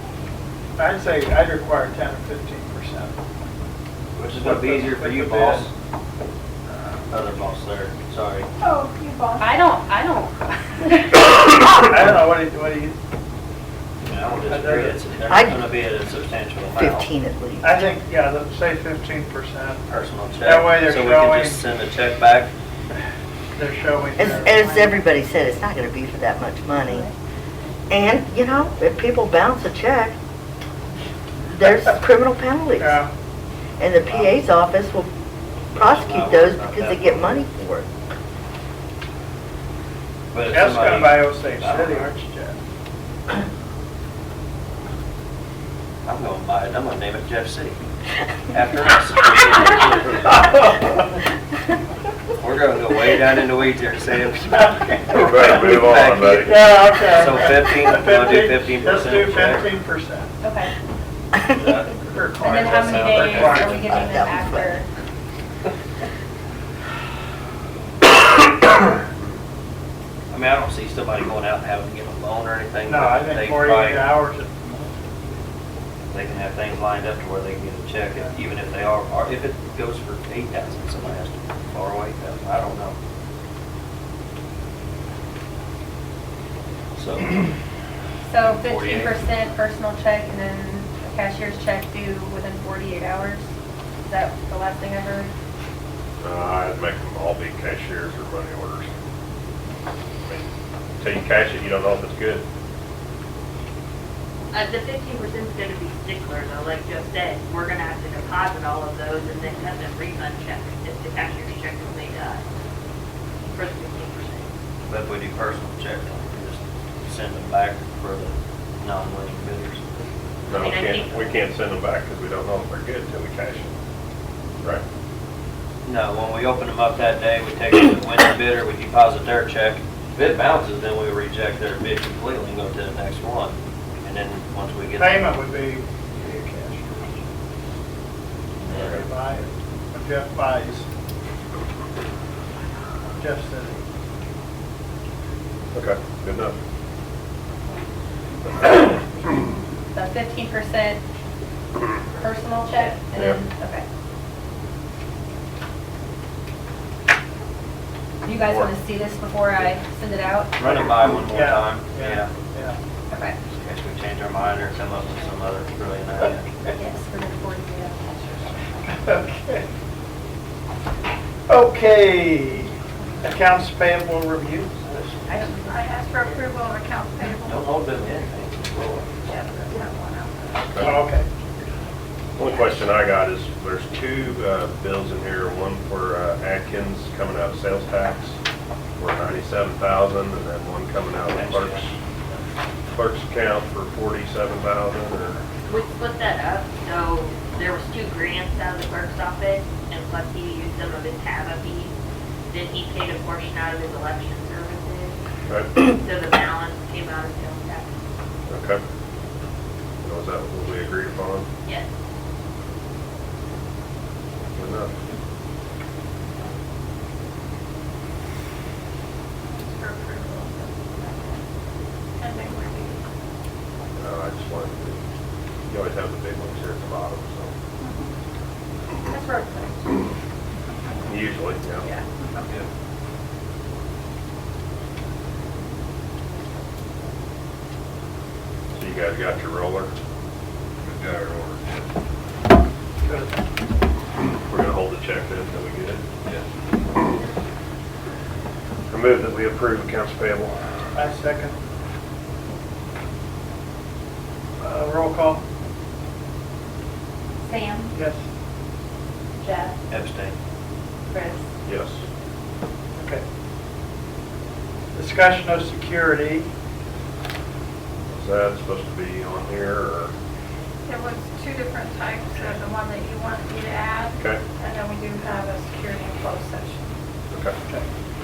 I'd say I'd require ten or fifteen percent. Which is gonna be easier for you, boss? Uh, Other boss there, sorry. Oh, you boss. I don't, I don't. I don't know, what do you, what do you, I don't disagree, it's, there's I'd- gonna be a substantial amount. Fifteen at least. I think, yeah, let's say fifteen percent, Personal check. That way they're So we can showing- just send a check back. they're showing. As, their- as everybody said, it's not gonna be for that much money. And, you know, if people bounce a check, there's criminal penalties. Yeah, And the PA's office will prosecute those because they get money for it. But if that's somebody, done by Osage City, I don't know. aren't you, Jeff? I'm gonna buy it, I'm gonna name it Jeff City. After us. We're gonna go way down in the weeds here, Sam. We're ready to move on, buddy. Yeah, okay. So 15, we'll do 15%, Let's do Jack. fifteen percent. Okay. And And then how many days are we giving them That was after? I mean, I don't see somebody going out and having to get a loan or anything. No, but I they think probably- forty-eight hours, is- They can have things lined up to where they can get a check, if- even if they are, or if it goes for eight thousand, somebody has to borrow eight thousand, I don't know. So, So 48. fifteen percent personal check and then a cashier's check due within forty-eight hours? Is that the last thing I heard? Uh, I'd make them all be cashiers or money orders. I mean, Till you cash it, you don't know if it's good. Uh, the fifteen percent's gonna be stickler though, like Joe said, we're gonna have to deposit all of those and then cut the refund check if the cashier's check is made up for the fifteen percent. but if we do personal check, then we can just send them back for the non-winning bidders. No, we I mean, I can't, think- we can't send them back because we don't know if they're good until we cash it. Right? No, when we open them up that day, we take the winning bidder, we deposit their check. If it bounces, then we reject their bid completely and go to the next one. And then, once we get. payment would be via cash. They're gonna buy it, If Jeff buys. Jeff City. Okay, good enough. So fifteen percent personal check and then, okay. Do you guys want to see this before I send it out? Run it by one more Yeah, time, yeah. Yeah. Okay. In case we change our mind or come up with some other brilliant idea. Yes, for the forty-eight hours. Okay. Okay, accounts payable review. I asked for approval of accounts payable. Don't hold them in. Jeff doesn't have one out. Oh, Okay. Only question I got is, there's two uh, bills in here, one for uh, Atkins coming out of sales tax for ninety-seven thousand, and then one coming out of clerk's, clerk's account for forty-seven thousand, or, We split that up, so there was two grants out of the clerk's office, and plus he used some of his TABA fees. Then he paid a portion out of his election services, right? so the balance came out of sales tax. Okay. And Was that what we agreed upon? Yes. Good enough. For approval. I think we're good. No, Uh, I just wanted to, you always have the big ones here at the bottom, so, That's road frontage. usually, yeah. So you guys got your roller? We got our roller. We're gonna hold the check then until we get it? Yeah. I move that we approve accounts payable. I second. Uh, Roll call, Sam, yes. Jeff, Epstein. Chris. Yes. Okay. Discussion of security. Is that supposed to be on here or, There was two different types, so the one that you want me to add, okay, and then we do have a security and closed session. okay.